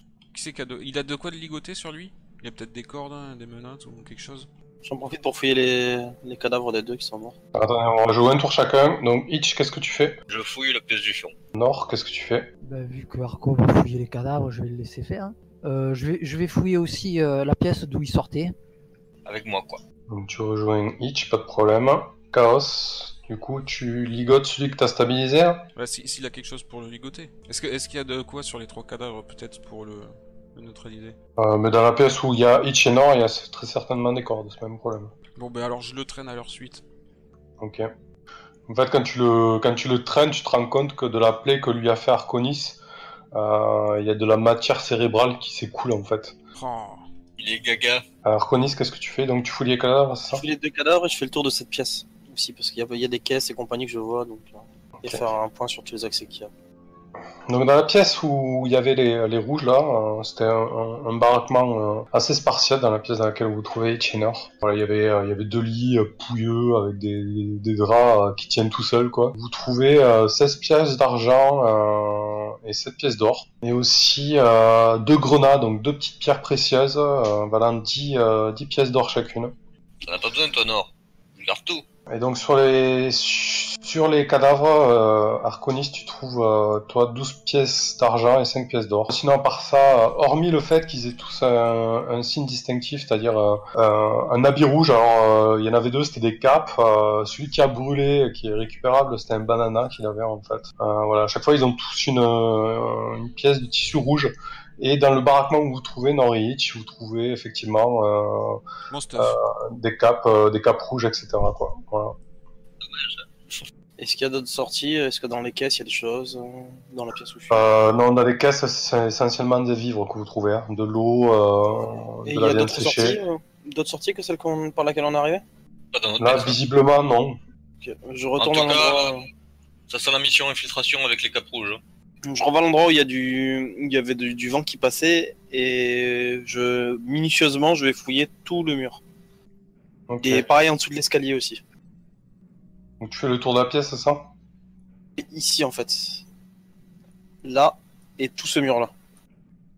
Qui c'est qui a de... Il a de quoi de ligoter sur lui Il a peut-être des cordes, hein, des menottes ou quelque chose. J'en profite pour fouiller les... les cadavres des deux qui sont morts. Attends, on va jouer un tour chacun. Donc, Hitch, qu'est-ce que tu fais Je fouille la pièce du fond. Nord, qu'est-ce que tu fais Bah, vu que Arco va fouiller les cadavres, je vais le laisser faire. hein. Euh, je, vais, je vais fouiller aussi euh, la pièce d'où il sortait. Avec moi, quoi. Donc, tu rejoins Hitch, pas de problème. Chaos, du coup, tu ligotes celui que tu as stabilisé. hein Bah, si- s'il a quelque chose pour le ligoter. Est-ce que- est-ce qu'il y a de quoi sur les trois cadavres peut-être pour le, le neutraliser Euh, mais dans la pièce où il y a Hitch et Nord, il y a très certainement des cordes, c'est le même problème. Bon ben alors je le traîne à leur suite. Ok. En fait, quand tu le, quand tu le traînes, tu te rends compte que de la plaie que lui a fait Arconis, euh, il y a de la matière cérébrale qui s'écoule en fait. Euh, Oh. Il est gaga. Arconis, qu'est-ce que tu fais Donc tu fouilles les cadavres, c'est Je ça fouille les deux cadavres et je fais le tour de cette pièce aussi, parce qu'il y, a- il y a des caisses et compagnie que je vois, donc. euh, Et Ok. faire un point sur tous les accès qu'il y a. Donc dans la pièce où il y avait les, les rouges là, euh, c'était un, un- un baraquement euh, assez spartiate dans la pièce dans laquelle vous vous trouvez Hitchenor. Voilà, il y avait euh, il y avait deux lits euh, pouilleux avec des, des- des draps euh, qui tiennent tout seuls quoi. Vous trouvez euh, 16 pièces d'argent euh, et 7 pièces d'or et aussi euh, deux grenades donc deux petites pierres précieuses euh, valant 10 euh, 10 pièces d'or chacune. T'en as pas besoin, toi, Nord. Je garde tout. Et donc sur les sur les cadavres euh, Arconis, tu trouves euh, toi 12 pièces d'argent et 5 pièces d'or. Sinon par ça, euh, hormis le fait qu'ils aient tous un, un signe distinctif, c'est-à-dire euh, euh, un habit rouge. Alors euh, il y en avait deux, c'était des capes. Euh, celui qui a brûlé, euh, qui est récupérable, c'était un banana qu'il avait en fait. Euh, voilà, à chaque fois ils ont tous une euh, une pièce de tissu rouge. Et dans le baraquement où vous trouvez Norwich, vous trouvez effectivement euh, Mon stuff. des capes, euh, des capes rouges, etc. Quoi. Voilà. Est-ce qu'il y a d'autres sorties Est-ce que dans les caisses il y a des choses euh, Dans la pièce où je suis Euh, non, dans les caisses, c'est essentiellement des vivres que vous trouvez. hein. De l'eau, euh, de Et il y la a viande d'autres sorties séchée. euh, D'autres sorties que celles qu'on- par laquelle on est arrivé Pas dans notre Là, pièce. visiblement, non. Ok, Je En retourne tout à l'endroit. euh, cas, Ça sent la mission infiltration avec les capes rouges. hein. Je revois l'endroit où il y a du, il y avait du, du vent qui passait et je minutieusement je vais fouiller tout le mur Ok. et pareil en dessous de l'escalier aussi. Donc, tu fais le tour de la pièce, c'est ça Et ici en fait, là et tout ce mur là.